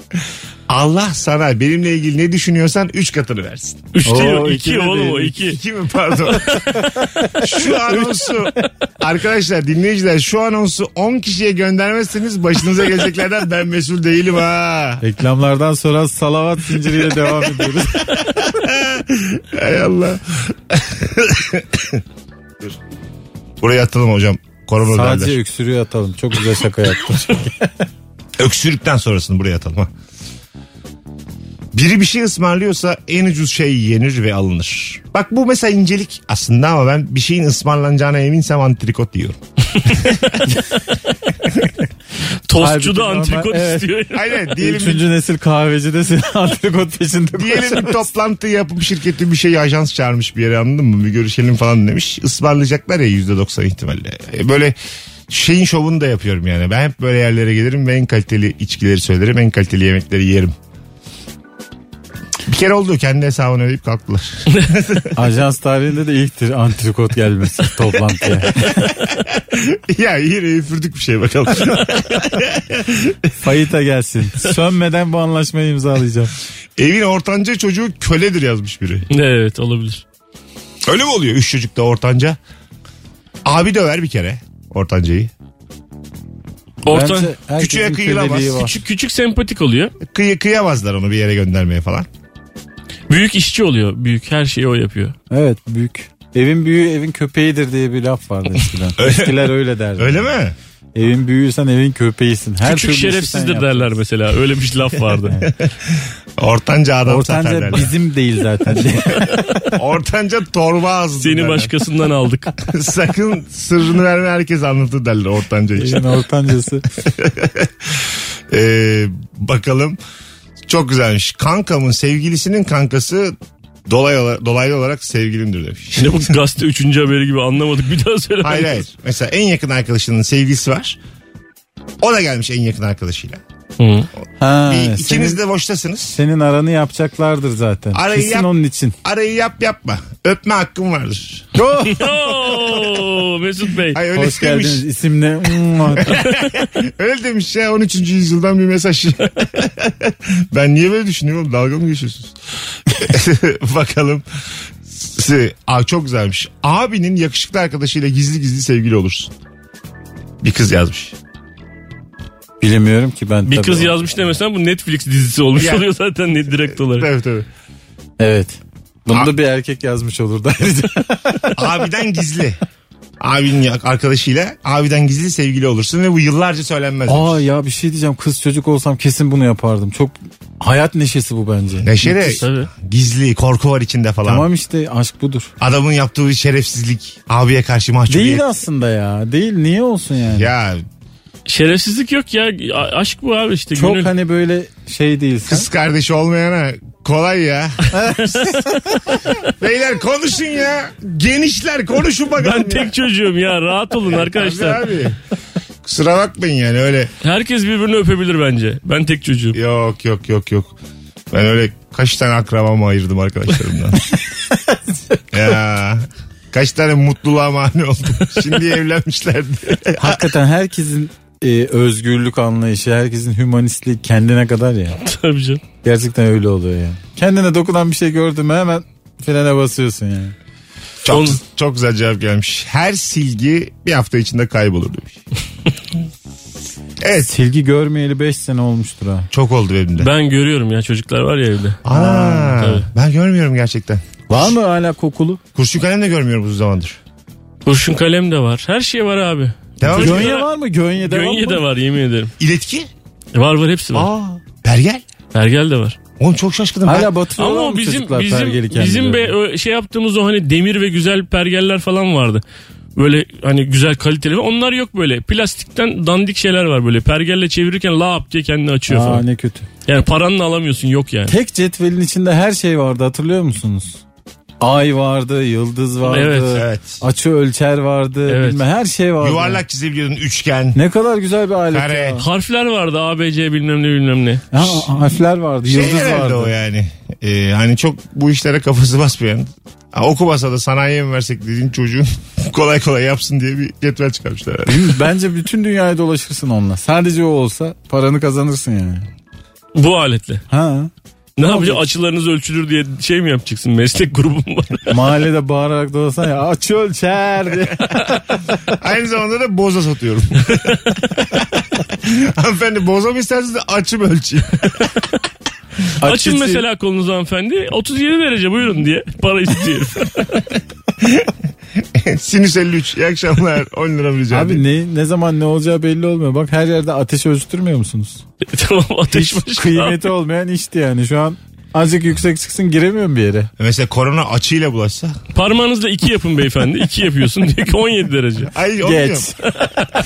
Allah sana benimle ilgili ne düşünüyorsan 3 katını versin. Üç Oo, değil o. iki iki de oğlum o değil. iki. 2 mi pardon? şu anonsu arkadaşlar dinleyiciler şu anonsu 10 kişiye göndermezseniz başınıza geleceklerden ben mesul değilim ha. Reklamlardan sonra salavat zinciriyle devam ediyoruz. Hay Allah. Dur. Buraya atalım hocam. Korona Sadece derler. öksürüğü atalım. Çok güzel şaka yaptım. Öksürükten sonrasını buraya atalım ha. Biri bir şey ısmarlıyorsa en ucuz şey yenir ve alınır. Bak bu mesela incelik aslında ama ben bir şeyin ısmarlanacağına eminsem antrikot diyorum. Tostçu da Halbuki antrikot normal- evet. istiyor. Aynen diyelim bir, Üçüncü nesil kahvecide seni antrikot peşinde diyelim bir koşar. toplantı yapıp şirketi bir şey ajans çağırmış bir yere anladın mı? Bir görüşelim falan demiş. Ismarlayacaklar ya %90 ihtimalle. E, Böyle şeyin şovunu da yapıyorum yani. Ben hep böyle yerlere gelirim ve en kaliteli içkileri söylerim. En kaliteli yemekleri yerim. Bir kere oldu kendi hesabını ödeyip kalktılar. Ajans tarihinde de ilktir antrikot gelmesi toplantıya. ya yine üfürdük bir şey bakalım. Fayita gelsin. Sönmeden bu anlaşmayı imzalayacağım. Evin ortanca çocuğu köledir yazmış biri. Evet olabilir. Öyle mi oluyor? Üç çocuk da ortanca. Abi döver bir kere ortancayı. Orta, Bence herkesin Küçüğe kıyılamaz. köleliği var. küçük, küçük sempatik oluyor. Kıy kıyamazlar onu bir yere göndermeye falan. Büyük işçi oluyor. Büyük her şeyi o yapıyor. Evet büyük. Evin büyüğü evin köpeğidir diye bir laf vardı eskiden. Eskiler öyle derdi. Öyle mi? Evin büyüğüsen evin köpeğisin. Her küçük türlü işi sen şerefsizdir yap. derler mesela. Öyle bir laf vardı. Ortanca adam satar Ortanca derler. bizim değil zaten. Ortanca torba ağzı. Seni derler. başkasından aldık. Sakın sırrını verme herkes anlatır derler ortanca için. Evin ortancası. Ee, bakalım. Çok güzelmiş. Kankamın sevgilisinin kankası dolay ola- dolaylı olarak sevgilimdir demiş. Şimdi bu gazete 3. haberi gibi anlamadık. Bir daha söyle. Hayır hayır. Mesela en yakın arkadaşının sevgilisi var. O da gelmiş en yakın arkadaşıyla. Hı. Ha, Bir, senin, ikiniz de boştasınız. senin aranı yapacaklardır zaten. Arayı Kesin yap- onun için. Arayı yap yapma. Öpme hakkım vardır. Oo, Mesut Bey. Hayır öyle Oh! Hoş demiş. geldiniz isimle. Hmm, Öyle demiş ya 13. yüzyıldan bir mesaj. ben niye böyle düşünüyorum? oğlum? Dalga mı geçiyorsunuz? Bakalım. S- Aa, çok güzelmiş. Abinin yakışıklı arkadaşıyla gizli gizli sevgili olursun. Bir kız yazmış. Bilmiyorum ki ben. Bir tabii kız o- yazmış demesen bu Netflix dizisi olmuş Ya. oluyor zaten net direkt olarak. Evet evet. Evet. Bunu Ha- da bir erkek yazmış olur da. Abiden gizli. Abinin yak- arkadaşıyla abiden gizli sevgili olursun ve bu yıllarca söylenmez. demiş. Aa ya bir şey diyeceğim. Kız çocuk olsam kesin bunu yapardım. Çok hayat neşesi bu bence. Neşe de Tabii. gizli korku var içinde falan. Tamam işte aşk budur. Adamın yaptığı bir şerefsizlik abiye karşı mahcubiyet. Değil aslında ya. Değil niye olsun yani? Ya Şerefsizlik yok ya. A- aşk bu abi işte. Çok gönül. hani böyle şey değil. sen. Kız kardeşi olmayana kolay ya. Beyler konuşun ya. Genişler konuşun bakalım. Ben ya. tek çocuğum ya rahat olun arkadaşlar. Abi, abi. Kusura bakmayın yani öyle. Herkes birbirini öpebilir bence. Ben tek çocuğum. Yok yok yok yok. Ben öyle kaç tane akrabamı ayırdım arkadaşlarımdan. ya. Kaç tane mutluluğa mani oldum. Şimdi evlenmişler diye. Hakikaten herkesin e, özgürlük anlayışı, herkesin hümanistliği kendine kadar ya. Tabii canım. Gerçekten öyle oluyor ya. Kendine dokunan bir şey gördün mü hemen frene basıyorsun yani. Çok, Son- çok güzel cevap gelmiş. Her silgi bir hafta içinde kaybolur demiş. evet Silgi görmeyeli 5 sene olmuştur ha. çok oldu benim de. Ben görüyorum ya çocuklar var ya evde. Aa, tabii. ben görmüyorum gerçekten. Var mı hala kokulu? Kurşun kalem de görmüyorum uzun zamandır. Kurşun kalem de var. Her şey var abi. Devam ediyor. Gönye var mı? Gönye de var mı? Gönye de var yemin ederim. İletki. Var var hepsi var. Aa, Pergel. Ergel de var. Oğlum çok şaşkınım. hala Ama batırıyorlar o mı bizim çocuklar pergeli bizim kendileri? bizim be, ö- şey yaptığımız o hani demir ve güzel pergeller falan vardı. Böyle hani güzel kaliteli. ve Onlar yok böyle. Plastikten dandik şeyler var böyle. Pergelle çevirirken lap diye kendini açıyor Aa, falan. ne kötü. Yani paranla alamıyorsun yok yani. Tek cetvelin içinde her şey vardı hatırlıyor musunuz? Ay vardı, yıldız vardı. Evet, evet. Açı ölçer vardı. Evet. Bilmem her şey vardı. Yuvarlak çizebiliyordun üçgen. Ne kadar güzel bir alet. Kare. ya. Harfler vardı A, B, C bilmem ne bilmem ne. Ha, harfler vardı, Şey yıldız herhalde vardı. o yani. Ee, hani çok bu işlere kafası basmayan. Ha, okumasa da sanayiye mi versek dediğin çocuğun kolay kolay yapsın diye bir cetvel çıkarmışlar. herhalde. Değil mi? Bence bütün dünyayı dolaşırsın onunla. Sadece o olsa paranı kazanırsın yani. Bu aletle. Ha. Ne yapacaksın? Açılarınız ölçülür diye şey mi yapacaksın? Meslek grubum var. Mahallede bağırarak dolaşsan ya aç ölçer diye. Aynı zamanda da boza satıyorum. Hanımefendi boza mı istersiniz de açım ölçeyim. Açısı- Açın mesela kolunuzu hanımefendi. 37 derece buyurun diye para istiyorum. Sinüs 53. İyi akşamlar. 10 lira rica Abi Abi, ne, ne zaman ne olacağı belli olmuyor. Bak her yerde ateş ölçtürmüyor musunuz? tamam ateş Hiç başı. kıymeti olmayan işti yani. Şu an azıcık yüksek çıksın giremiyorum bir yere. Mesela korona açıyla bulaşsa. Parmağınızla 2 yapın beyefendi. 2 yapıyorsun diyor ki 17 derece. Ay olmuyor. Geç.